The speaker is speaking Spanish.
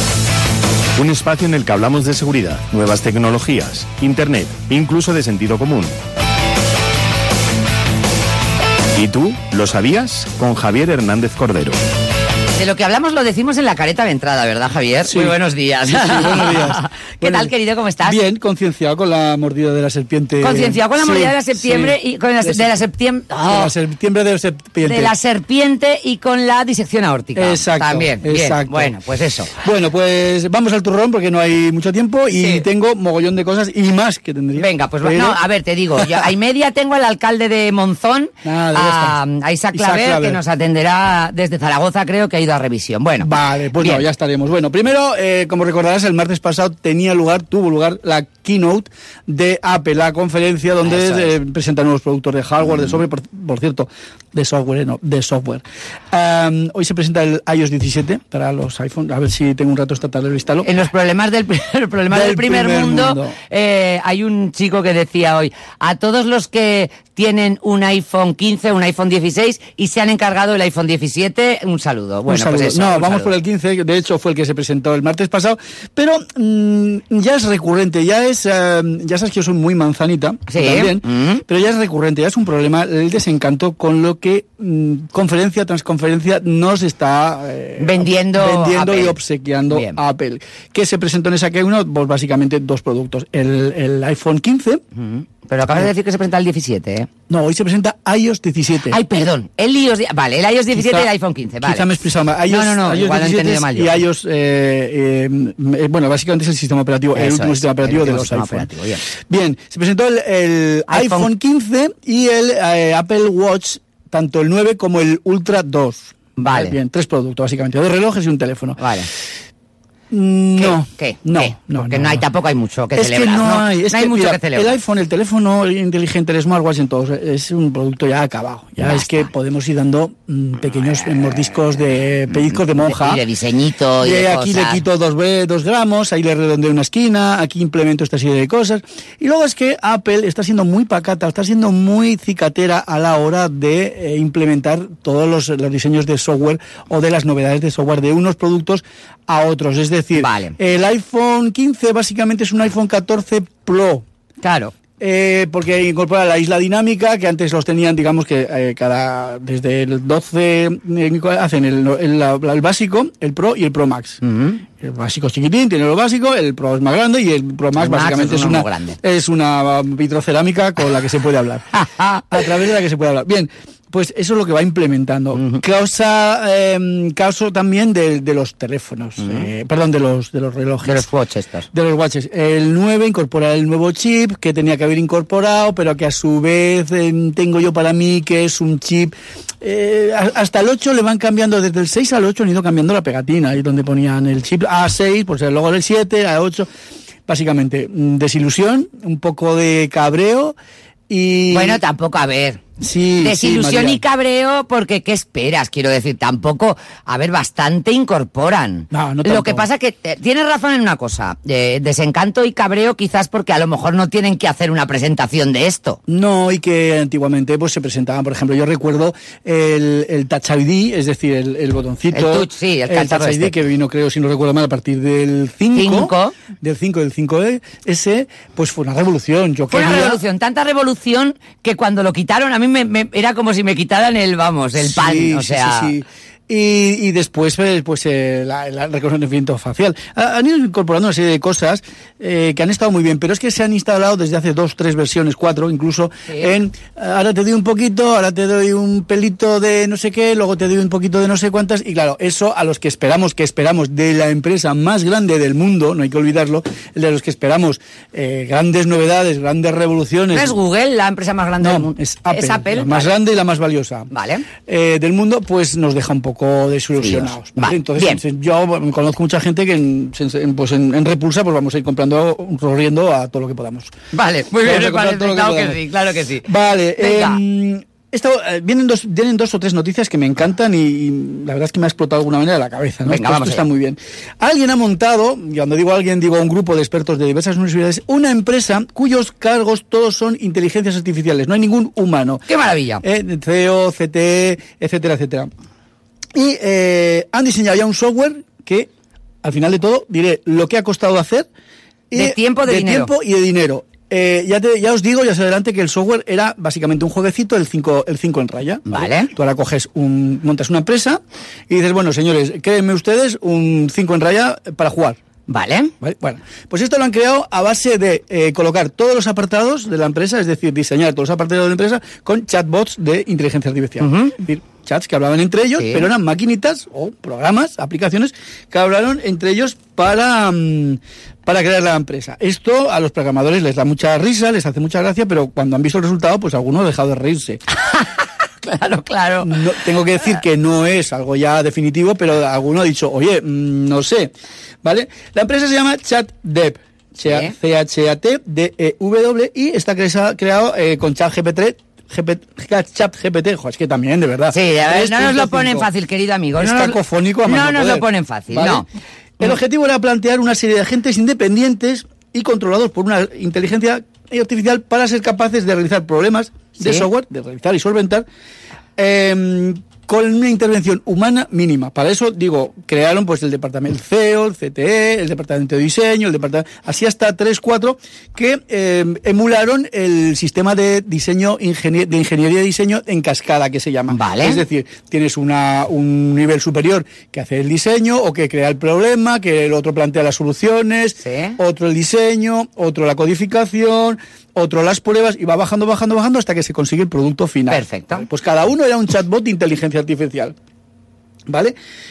Un espacio en el que hablamos de seguridad, nuevas tecnologías, Internet, incluso de sentido común. ¿Y tú? ¿Lo sabías? Con Javier Hernández Cordero. De lo que hablamos lo decimos en la careta de entrada, ¿verdad, Javier? Sí. Muy buenos días. Sí, sí, buenos días. ¿Qué Buenos tal, días. querido? ¿Cómo estás? Bien, concienciado con la mordida de la serpiente. Concienciado con la Sí, mordida de la septiembre sí. y con la, De de la se- septiembre. de ¡Oh! la septiembre de la serpiente. de la serpiente y con la disección aórtica. Exacto, También. bien. exacto. Bueno, pues eso. Bueno, pues vamos al turrón porque no hay mucho tiempo y Sí. tengo mogollón de cosas y más que tendría. Venga, pues Pero- no, a ver, te digo, yo a y media tengo al alcalde de Monzón, Nada, ya a, está. a Isaac Isaac Claver, Claver. que nos atenderá desde Zaragoza, creo que ha ido a revisión. Bueno, Vale, pues no, bien. ya estaremos. Bueno, primero, eh, como recordarás, el martes pasado tenía lugar, tuvo lugar la keynote de Apple, la conferencia donde Eso es. Mm. eh, presentan nuevos productos de hardware, de software, por, por cierto, de software, eh, no, de software. Am, hoy se presenta el iOS 17 para los iPhone, a ver si tengo un rato esta tarde lo instalo. En los problemas del, pri- el problema del, Del primer, primer mundo, mundo. eh, hay un chico que decía hoy, a todos los que tienen un iPhone 15, un iPhone 16 y se han encargado el iPhone 17, un saludo. Un Bueno, saludo. pues eso, no, un saludo. vamos por el 15, que de hecho fue el que se presentó el martes pasado, pero mm, ya es recurrente, ya es, eh, ya sabes que yo soy muy manzanita Sí. también, Mm. pero ya es recurrente, ya es un problema el desencanto con lo que mm, conferencia tras conferencia nos está eh, Vendiendo vendiendo y Apple. obsequiando Bien. a Apple. que se presentó en esa Keynote? Pues básicamente dos productos, el, el iPhone 15, Mm. Pero acabas de decir que se presenta el 17, ¿eh? no, hoy se presenta iOS 17. Ay, perdón, el iOS... di- Vale, el iOS 17 y el iPhone 15, vale. Quizá me he expresado mal. no, iOS- no, no, iOS igual lo he 17 entendido mal yo. Y iOS, eh, eh, eh, bueno, básicamente es el sistema operativo, el Eso último es, sistema operativo el de último los sistema iPhone. operativo, bien. se presentó el, el iPhone. iPhone. 15 y el eh, Apple Watch, tanto el 9 como el Ultra 2. Vale. Bien, tres productos, básicamente, dos relojes y un teléfono. Vale. ¿Qué? No. ¿Qué? No, ¿Qué? no, Porque no, hay, tampoco hay mucho que es celebrar. que no, hay, es que, mucho mira, que celebrar. El iPhone, el teléfono inteligente, el smartwatch, en todos, es un producto ya acabado. Ya, Ya es que está. podemos ir dando mm, pequeños mordiscos de pellizcos de monja. Y Mm, de diseñito y De de, aquí cosas. le quito dos, ve- dos gramos, ahí le redondeo una esquina, aquí implemento esta serie de cosas. Y luego es que Apple está siendo muy pacata, está siendo muy cicatera a la hora de eh, implementar todos los, los diseños de software o de las novedades de software de unos productos a otros. Es decir, Vale. el iPhone 15 básicamente es un iPhone 14 Pro. Claro. Eh, porque incorpora la isla dinámica, que antes los tenían, digamos que eh, cada desde el 12 eh, hacen el, el- la- el básico, el Pro y el Pro Max. El básico es chiquitín, tiene lo básico, el Pro es más grande y el Pro Max El Max básicamente es es, uno una, muy grande. es una ah, vitrocerámica con la que se puede hablar. a través de la que se puede hablar. Bien, pues eso es lo que va implementando. Causa eh, caso también de, de los teléfonos, eh, perdón, de los, de los relojes. De los Watch estos. De los watches. El 9 incorpora el nuevo chip que tenía que haber incorporado, pero que a su vez eh, tengo yo para mí que es un chip. eh, a- hasta el 8 le van cambiando, desde el 6 al 8 han ido cambiando la pegatina, ahí donde ponían el chip A6, pues luego el 7, A8. Básicamente, mm, desilusión, un poco de cabreo y. Bueno, tampoco, a ver. Sí, Desilusión sí, y cabreo, porque ¿qué esperas? Quiero decir, tampoco, a ver, bastante incorporan. No, no Lo tanto. que pasa que eh, tienes razón en una cosa. eh, desencanto y cabreo quizás porque a lo mejor no tienen que hacer una presentación de esto. No, y que antiguamente pues se presentaban, por ejemplo, yo recuerdo el, el Touch ID, es decir, el, el botoncito. El touch, sí, el Touch cacharro ID este. que vino, creo, si no recuerdo mal, a partir del 5. Cinco. Del 5, del 5E. Ese, pues fue una revolución. Yo Fue una quería- revolución, tanta revolución que cuando lo quitaron a mí me, me- era como si me quitaran el, vamos, el Sí, pan, o sí, sea... sí, sí. Y, y después, eh, pues, eh, la- el reconocimiento facial. Ha- Han ido incorporando una serie de cosas eh, que han estado muy bien, pero es que se han instalado desde hace dos, tres versiones, cuatro incluso, Sí. en eh, ahora te doy un poquito, ahora te doy un pelito de no sé qué, luego te doy un poquito de no sé cuántas. Y claro, eso a los que esperamos, que esperamos de la empresa más grande del mundo, no hay que olvidarlo, de los que esperamos eh, grandes novedades, grandes revoluciones. No es Google la empresa más grande del No, mundo. es Apple, Es Apple. la más vale. grande y la más valiosa Vale. eh, del mundo, pues nos deja un poco desilusionados. Fríos. Vale, Entonces, bien. se- yo bueno, conozco mucha gente que en, se- se- pues en, en repulsa, pues vamos a ir comprando, corriendo a todo lo que podamos. Vale, muy Vamos bien, a me contar parece, todo lo que claro que podamos. sí, claro que sí. Vale, Venga. em, esto, eh, vienen, dos, vienen dos o tres noticias que me encantan y, y la verdad es que me ha explotado de alguna manera la cabeza. ¿no? Venga, esto, vamos esto está allá. muy bien. Alguien ha montado, y cuando digo alguien, digo un grupo de expertos de diversas universidades, una empresa cuyos cargos todos son inteligencias artificiales, no hay ningún humano. ¡Qué maravilla! Eh, CEO, CTE, etcétera, etcétera. Y eh, han diseñado ya un software que, al final de todo, diré lo que ha costado hacer. y- De tiempo, de dinero. tiempo y de dinero. Eh, ya, te- ya os digo, ya os adelante, que el software era básicamente un jueguecito, el 5 el cinco en raya. Vale. Tú ahora coges un, montas una empresa y dices, bueno, señores, créenme ustedes un 5 en raya para jugar. Vale. ¿Vale? Bueno, pues esto lo han creado a base de eh, colocar todos los apartados de la empresa, es decir, diseñar todos los apartados de la empresa con chatbots de inteligencia artificial. Ujú. Es decir, chats que hablaban entre ellos, Sí. pero eran maquinitas o programas, aplicaciones que hablaron entre ellos para, mm, para crear la empresa. Esto a los programadores les da mucha risa, les hace mucha gracia, pero cuando han visto el resultado, pues alguno ha dejado de reírse. Claro, claro. No, tengo que decir que no es algo ya definitivo, pero alguno ha dicho, oye, mm, no sé, ¿vale? La empresa se llama ChatDev, Sí. C-H-A-T-D-E-W, E y está cresa- creado eh, con ChatGPT, GPT, ChatGPT, jo, es que también, de verdad. Sí, a ver, no nos lo 3.5. ponen fácil, querido amigo. Es no nos- cacofónico a más No no nos poder, lo ponen fácil, ¿vale? no. El objetivo era plantear una serie de agentes independientes y controlados por una inteligencia artificial para ser capaces de realizar problemas de Sí. software, de realizar y solventar, eh, con una intervención humana mínima. Para eso, digo, crearon pues el departamento el CEO, el CTE, el departamento de diseño, el departamento, así hasta 3, 4, que eh, emularon el sistema de diseño, ingenie- de ingeniería de diseño en cascada, que se llama. Vale. Es decir, decir, tienes una, un nivel superior que hace el diseño o que crea el problema, que el otro plantea las soluciones, Sí. otro el diseño, otro la codificación, otro las pruebas y va bajando, bajando, bajando hasta que se consigue el producto final. Perfecto. Vale, Pues cada uno era un chatbot de inteligencia artificial. ¿Vale?